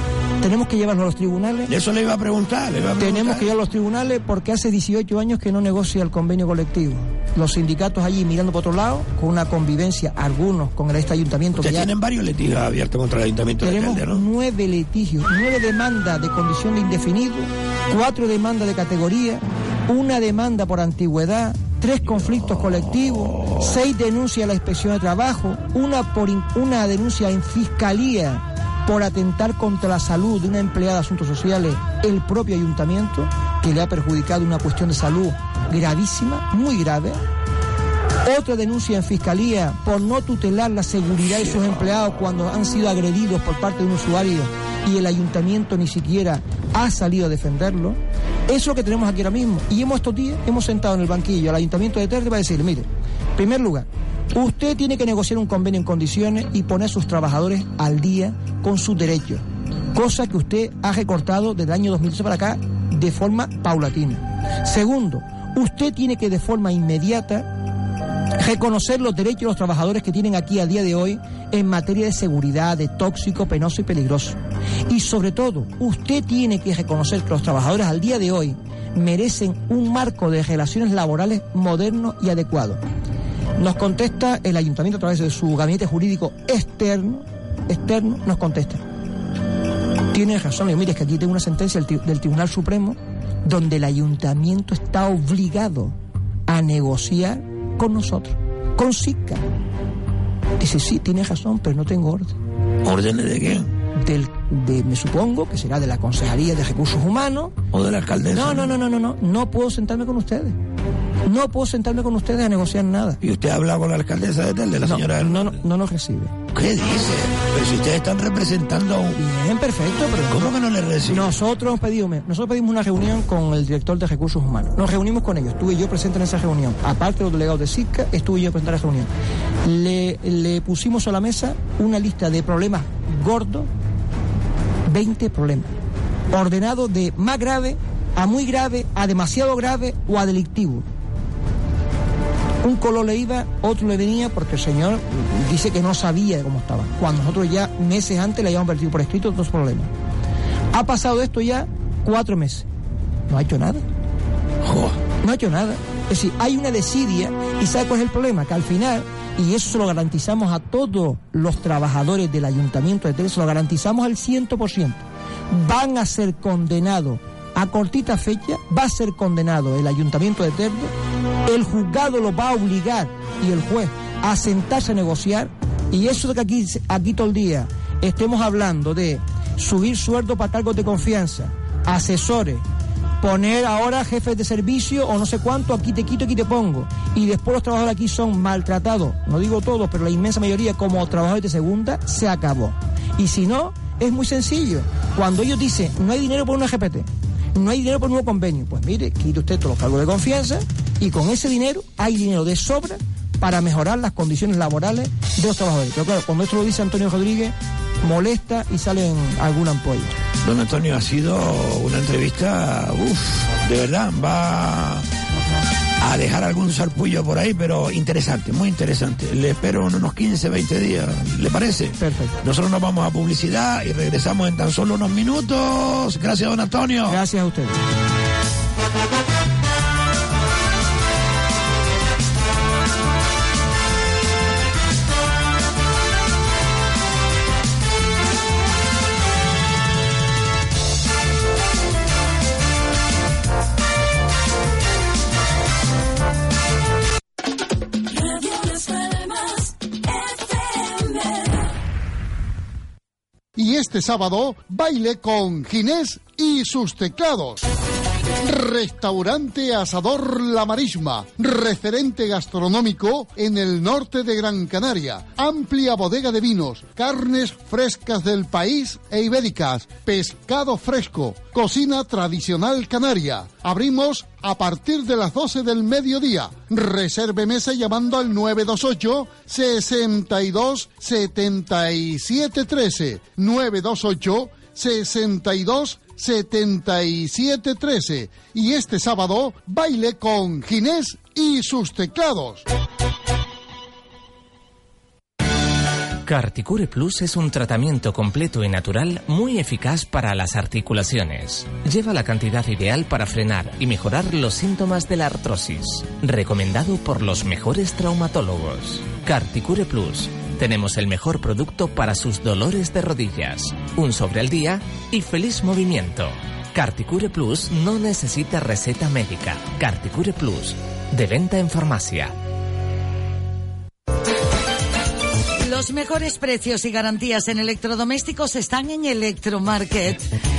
tenemos que llevarlo a los tribunales. Eso le iba a preguntar, le iba a preguntar. Tenemos que ir a los tribunales porque hace 18 años que no negocia el convenio colectivo. Los sindicatos allí mirando por otro lado, con una convivencia, algunos con este ayuntamiento. Ustedes que ya- tienen varios litigios abiertos contra el Ayuntamiento de tenemos Telde, ¿no? nueve litigios, nueve demandas de condición de indefinido, cuatro demandas de categoría, una demanda por antigüedad, tres conflictos colectivos, seis denuncias a la inspección de trabajo, una, por in- una denuncia en fiscalía por atentar contra la salud de una empleada de asuntos sociales, el propio ayuntamiento, que le ha perjudicado una cuestión de salud gravísima, muy grave. Otra denuncia en fiscalía por no tutelar la seguridad de sus empleados cuando han sido agredidos por parte de un usuario y el ayuntamiento ni siquiera ha salido a defenderlo. Eso es lo que tenemos aquí ahora mismo. Y hemos estos días, hemos sentado en el banquillo al ayuntamiento de Telde para decirle, mire, primer lugar, usted tiene que negociar un convenio en condiciones y poner a sus trabajadores al día con sus derechos. Cosa que usted ha recortado desde el año 2012 para acá de forma paulatina. Segundo, usted tiene que de forma inmediata reconocer los derechos de los trabajadores que tienen aquí a día de hoy en materia de seguridad, de tóxico, penoso y peligroso. Y sobre todo, usted tiene que reconocer que los trabajadores al día de hoy merecen un marco de relaciones laborales moderno y adecuado. Nos contesta el ayuntamiento a través de su gabinete jurídico externo, externo, nos contesta. Tiene razón, y mire, es que aquí tengo una sentencia del, tri- del Tribunal Supremo donde el ayuntamiento está obligado a negociar con nosotros, con SICA. Dice, sí, tiene razón, pero no tengo orden. ¿Órdenes de quién? Del, de, me supongo que será de la Consejería de Recursos Humanos. ¿O de la alcaldesa? No, no, no, no, no, no, no puedo sentarme con ustedes. No puedo sentarme con ustedes a negociar nada. ¿Y usted ha hablado con la alcaldesa de Telde, la No, señora no, no, no nos recibe. ¿Qué dice? Pero si ustedes están representando a un... Bien, perfecto, pero... ¿Cómo que no le recibe? Nosotros pedimos, nosotros pedimos una reunión con el director de Recursos Humanos. Nos reunimos con ellos, estuve yo presente en esa reunión. Aparte de los delegados de SICA, estuve yo presente en la reunión. Le, le pusimos a la mesa una lista de problemas gordos, 20 problemas, ordenados de más grave a muy grave, a demasiado grave o a delictivo. Un color le iba, otro le venía porque el señor dice que no sabía cómo estaba. Cuando nosotros ya meses antes le habíamos vertido por escrito dos problemas. Ha pasado esto ya cuatro meses. No ha hecho nada. No ha hecho nada. Es decir, hay una desidia y ¿sabe cuál es el problema? Que al final y eso se lo garantizamos a todos los trabajadores del Ayuntamiento de Telde, se lo garantizamos al 100%. Van a ser condenados a cortita fecha, va a ser condenado el Ayuntamiento de Telde, el juzgado lo va a obligar y el juez a sentarse a negociar y eso de que aquí, aquí todo el día estemos hablando de subir sueldo para cargos de confianza, asesores, poner ahora jefes de servicio o no sé cuánto, aquí te quito, aquí te pongo. Y después los trabajadores aquí son maltratados, no digo todos, pero la inmensa mayoría como trabajadores de segunda, se acabó. Y si no, es muy sencillo. Cuando ellos dicen, no hay dinero por una GPT, no hay dinero por un nuevo convenio, pues mire, quite usted todos los cargos de confianza y con ese dinero hay dinero de sobra para mejorar las condiciones laborales de los trabajadores. Pero claro, cuando esto lo dice Antonio Rodríguez, molesta y sale en alguna ampolla. Don Antonio, ha sido una entrevista, uff, de verdad, va a dejar algún sarpullo por ahí, pero interesante, muy interesante. Le espero en unos 15, 20 días, ¿le parece? Perfecto. Nosotros nos vamos a publicidad y regresamos en tan solo unos minutos. Gracias, don Antonio. Gracias a ustedes. Este sábado, baile con Ginés y sus teclados. Restaurante Asador La Marisma, referente gastronómico en el norte de Gran Canaria. Amplia bodega de vinos, carnes frescas del país e ibéricas, pescado fresco, cocina tradicional canaria. Abrimos a partir de las 12 del mediodía. Reserve mesa llamando al 928 62 77 13 928 62 7713 y este sábado baile con Ginés y sus teclados. Carticure Plus es un tratamiento completo y natural muy eficaz para las articulaciones. Lleva la cantidad ideal para frenar y mejorar los síntomas de la artrosis. Recomendado por los mejores traumatólogos. Carticure Plus. Tenemos el mejor producto para sus dolores de rodillas. Un sobre al día y feliz movimiento. Carticure Plus no necesita receta médica. Carticure Plus. De venta en farmacia. Los mejores precios y garantías en electrodomésticos están en Electromarket.